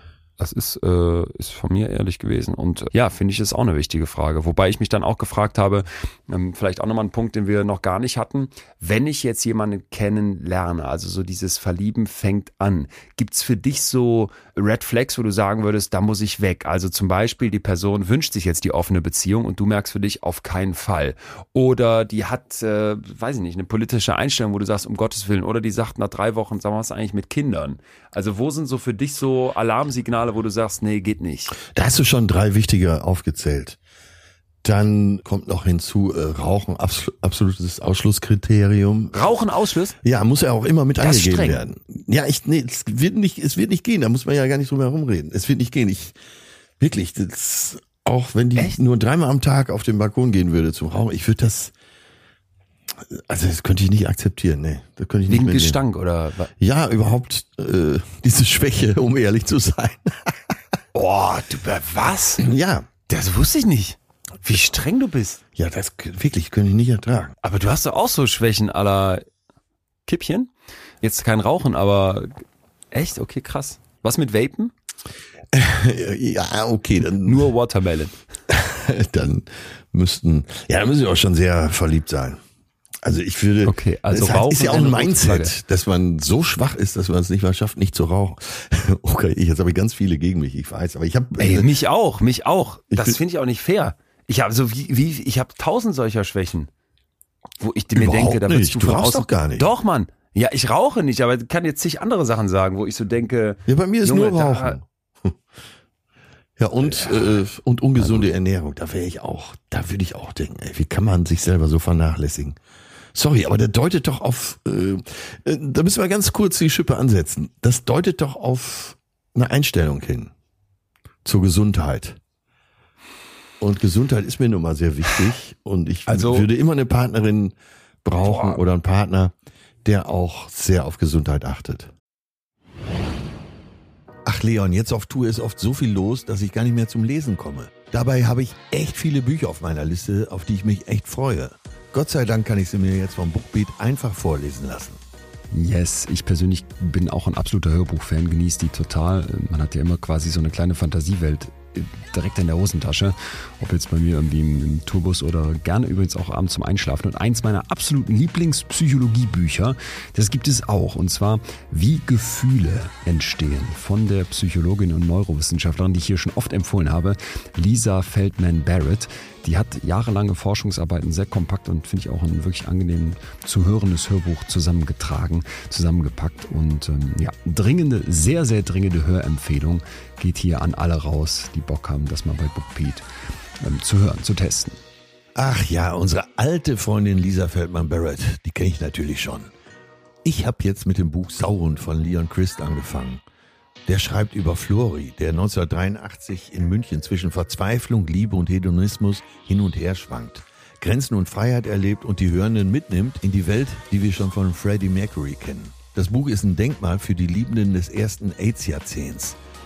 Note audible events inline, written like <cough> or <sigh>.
Das ist, äh, ist von mir ehrlich gewesen. Und äh, ja, finde ich, ist auch eine wichtige Frage. Wobei ich mich dann auch gefragt habe, ähm, vielleicht auch nochmal ein Punkt, den wir noch gar nicht hatten. Wenn ich jetzt jemanden kennenlerne, also so dieses Verlieben fängt an, gibt's für dich so Red Flags, wo du sagen würdest, da muss ich weg? Also zum Beispiel, die Person wünscht sich jetzt die offene Beziehung und du merkst für dich auf keinen Fall. Oder die hat, äh, weiß ich nicht, eine politische Einstellung, wo du sagst, um Gottes Willen. Oder die sagt nach drei Wochen, sagen wir was eigentlich mit Kindern? Also wo sind so für dich so Alarmsignale, wo du sagst, nee, geht nicht? Da hast du schon drei wichtige aufgezählt. Dann kommt noch hinzu äh, Rauchen, abs absolutes Ausschlusskriterium. Rauchen Ausschluss? Ja, muss ja auch immer mit Das angegeben streng. werden. Ja, ich nee, es wird nicht, es wird nicht gehen. Da muss man ja gar nicht drum herum reden. Es wird nicht gehen. Ich wirklich, das, auch wenn die Echt? nur dreimal am Tag auf den Balkon gehen würde zum Rauchen, ich würde das, also das könnte ich nicht akzeptieren. Nee, das könnte ich nicht Wegen. Gestank oder wa- Ja, überhaupt äh, diese Schwäche, um ehrlich zu sein. <laughs> Oh, du was? ja, Das wusste ich nicht. Wie streng du bist. ja, das wirklich könnte ich nicht ertragen. Aber du hast doch auch so Schwächen aller Kippchen. Jetzt kein Rauchen, aber echt? Okay, krass. Was mit Vapen? <laughs> Ja, okay, dann Nur Watermelon. <laughs> dann müssten, ja, dann müssen wir auch schon sehr verliebt sein. Also ich würde, Okay, also das heißt, ist ja auch ein Mindset, dass man so schwach ist, dass man es nicht mal schafft, nicht zu rauchen. <laughs> Okay, ich, jetzt habe ich ganz viele gegen mich, ich weiß, aber ich habe, Ey, mich auch, mich auch. Das finde ich auch nicht fair. Ich habe so wie, wie ich habe tausend solcher Schwächen, wo ich mir Überhaupt denke, da nicht. du Du rauchst doch gar nicht. Doch, Mann. Ja, ich rauche nicht, aber ich kann jetzt zig andere Sachen sagen, wo ich so denke, ja, bei mir ist Junge, nur da- Rauchen. <laughs> Ja, und, äh, und ungesunde Ernährung, da wäre ich auch, da würde ich auch denken, ey, wie kann man sich selber so vernachlässigen? Sorry, aber der deutet doch auf, äh, äh, da müssen wir ganz kurz die Schippe ansetzen. Das deutet doch auf eine Einstellung hin zur Gesundheit. Und Gesundheit ist mir nun mal sehr wichtig und ich Also- würde immer eine Partnerin brauchen Boah. oder einen Partner, der auch sehr auf Gesundheit achtet. Ach Leon, jetzt auf Tour ist oft so viel los, dass ich gar nicht mehr zum Lesen komme. Dabei habe ich echt viele Bücher auf meiner Liste, auf die ich mich echt freue. Gott sei Dank kann ich sie mir jetzt vom Bookbeat einfach vorlesen lassen. Yes, ich persönlich bin auch ein absoluter Hörbuchfan, genieße die total. Man hat ja immer quasi so eine kleine Fantasiewelt direkt in der Hosentasche. Ob jetzt bei mir irgendwie im, im Tourbus oder gerne übrigens auch abends zum Einschlafen. Und eins meiner absoluten Lieblingspsychologiebücher, das gibt es auch. Und zwar Wie Gefühle entstehen von der Psychologin und Neurowissenschaftlerin, die ich hier schon oft empfohlen habe, Lisa Feldman-Barrett. Die hat jahrelange Forschungsarbeiten sehr kompakt und finde ich auch ein wirklich angenehm zu hörendes Hörbuch zusammengetragen, zusammengepackt und ähm, ja, dringende, sehr, sehr dringende Hörempfehlung geht hier an alle raus, die Bock haben, das mal bei BookBeat ähm, zu hören, zu testen. Ach ja, unsere alte Freundin Lisa Feldman-Barrett, die kenne ich natürlich schon. Ich habe jetzt mit dem Buch Sauron von Leon Christ angefangen. Der schreibt über Flori, der 1983 in München zwischen Verzweiflung, Liebe und Hedonismus hin und her schwankt, Grenzen und Freiheit erlebt und die Hörenden mitnimmt in die Welt, die wir schon von Freddie Mercury kennen. Das Buch ist ein Denkmal für die Liebenden des ersten AIDS-Jahrzehnts.